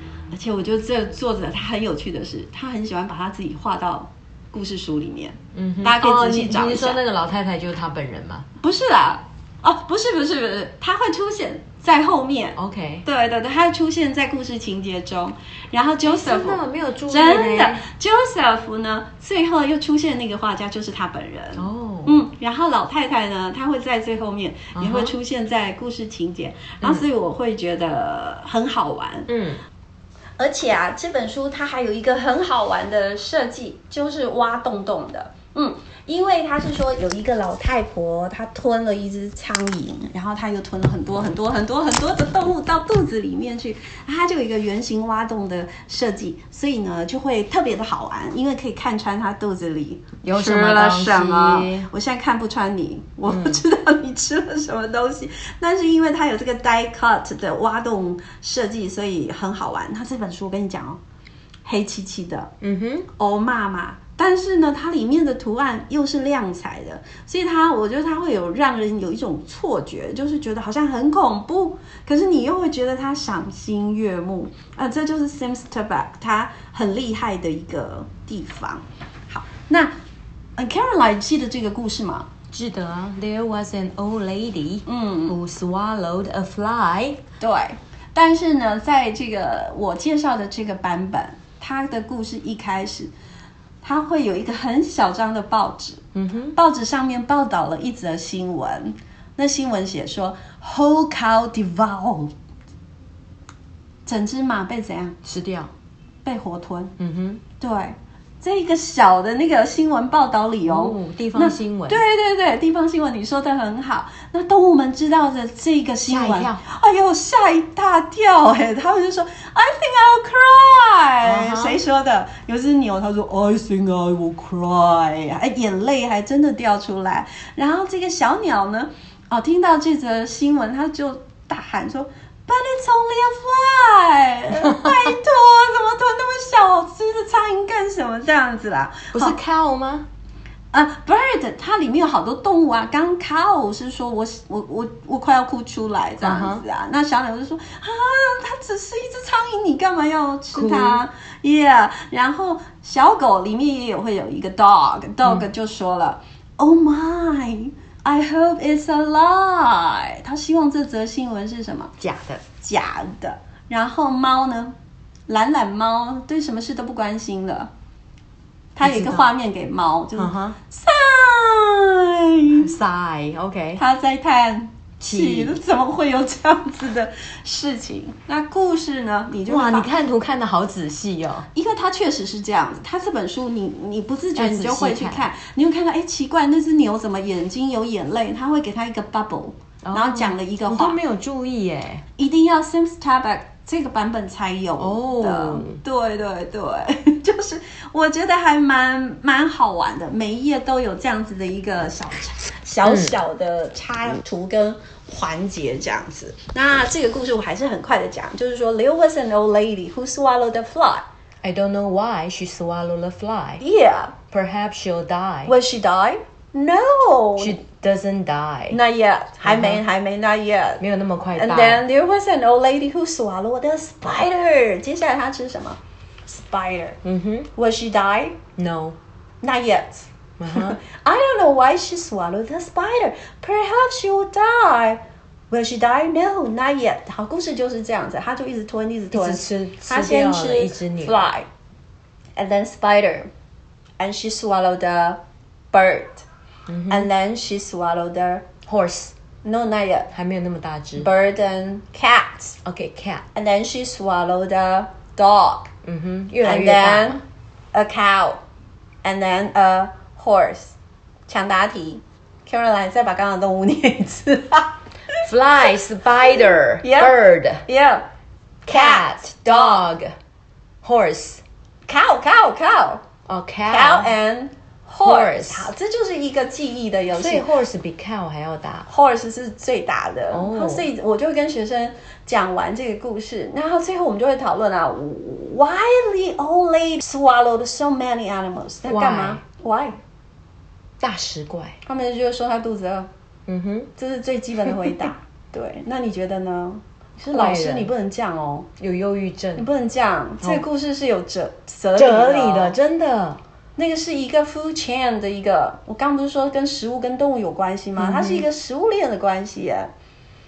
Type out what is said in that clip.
而且我觉得这个作者他很有趣的是，他很喜欢把他自己画到故事书里面。嗯哼，大家可以仔细哦你找一你是说下那个老太太就是她本人嘛不是啦，哦，不是不是不是，他会出现在后面。 ？OK，对对对，他会出现在故事情节中。然后 Joseph 真的没有注意呢真的 Joseph 呢，最后又出现那个画家就是他本人。哦，嗯，然后老太太呢，她会在最后面嗯哼也会出现在故事情节，然后所以我会觉得很好玩。嗯，而且啊，这本书它还有一个很好玩的设计，就是挖洞洞的。嗯，因为它是说有一个老太婆，她吞了一只苍蝇，然后她又吞了很多很多很多很多的动物到肚子里面去，它就有一个圆形挖洞的设计，所以呢就会特别的好玩，因为可以看穿她肚子里 有吃什么了东什么西。我现在看不穿你，我不知道你吃了什么东西， 但是因为它有这个 die cut 的挖洞设计，所以很好玩。它这本书我跟你讲哦，黑漆漆的，嗯哼，哦妈妈，但是呢，它里面的图案又是亮彩的，所以它我觉得它会有让人有一种错觉，就是觉得好像很恐怖，可是你又会觉得它赏心悦目啊、这就是 Sims t a b a k 它很厉害的一个地方。好，那呃 Caroline 记得这个故事吗？记得啊，There was an old lady 嗯， who swallowed a fly。对。但是呢，在这个我介绍的这个版本，它的故事一开始，它会有一个很小张的报纸，嗯哼，报纸上面报道了一则新闻，那新闻写说 whole cow devoured，整只马被怎样？吃掉。被活吞。嗯哼，对，这一个小的那个新闻报道里哦。哦，地那方新闻。对，对对，地方新闻你说的很好。那动物们知道的这个新吓闻一跳，哎呦吓一大跳哎、他们就说 I think I'll cry，、啊哈谁说的？有只牛，它说 I think I will cry，哎，眼泪还真的掉出来。然后这个小鸟呢，哦，听到这则新闻，它就大喊说。But it's only a fly，拜托，怎么吞那么小只的苍蝇干什么这样子啦？不是 cow 吗？啊、b i r d 它里面有好多动物啊。刚 cow 是说我我我我快要哭出来这样子啊。那小鸟就说啊，它只是一只苍蝇，你干嘛要吃它？Yeah。然后小狗里面也有会有一个 dog，dog 就说了、o h my。I hope it's a lie。他希望这则新闻是什么？假的。假的。然后猫呢，懒懒猫对什么事都不啊关心了。他有一个不知道画面给猫，就是嗯嗯哼晒， sigh，OK。他在看气气，怎么会有这样子的事情？那故事呢？你就哇，你放看图看的好仔细哦。因为它确实是这样子，它这本书你你不自觉要仔细你就会去看，看你会看到哎奇怪那只牛怎么眼睛有眼泪，它会给它一个 bubble，、然哦后讲了一个我都话，没有注意耶。一定要 Sims Tabak 这个版本才有的哦对对对， 就是我觉得还蛮蛮好玩的，每一页都有这样子的一个小插小小的插图跟环节这样子。那这个故事我还是很快的讲，就是说 There was an old lady who swallowed a fly. I don't know why she swallowed a fly. Yeah. Perhaps she'll die. Will she die? No. She doesn't die. not yet. 还没，还没，not Uh-huh. yet. 没有那么快 And 到。 then there was an old lady who swallowed a spider. 接下来她吃什么？Spider. 嗯哼 Will she die? ，No， Not yet. 嗯哼 I don't know why she swallowed the spider. Perhaps she will die. Will she die? No, not yet. 好，故事就是这样子，她就一直吞，一直吞，一直吃她先吃吃掉了一只牛 fly, and then spider, and she swallowed the bird, and then she swallowed the ，Horse no, not yet. 还没有那么大只。 Bird and cat, OK，cat， and then she swallowed a dog, 嗯哼，越来 and 越大 then 嘛。 a cow, and then a horse. 抢答题，Caroline 再把刚刚的动物念一次。 Fly, spider, Yeah. bird, yeah, cat, dog, horse. cow, cow, cow, 哦 cow ，cow。 and horse. Horse 好，这就是一个记忆的游所以戏。 horse 比 cow 还要大。 Horse 是最大的哦然后所以我就跟学生讲完这个故事，然后最后我们就会讨论啊，Why the old lady swallowed so many animals？在干嘛？Why？大食怪。他们就说他肚子饿，嗯哼，这是最基本的回 答。对，那你觉得呢？是老怪师，人你不能这样哦，有忧郁你症，不能这样。这个故事是有哲哲哲理理的的，，真的。那个是一个 food chain 的一个，我刚不是说跟食物跟动物有关系嗯吗？它是一个食物链的关系耶。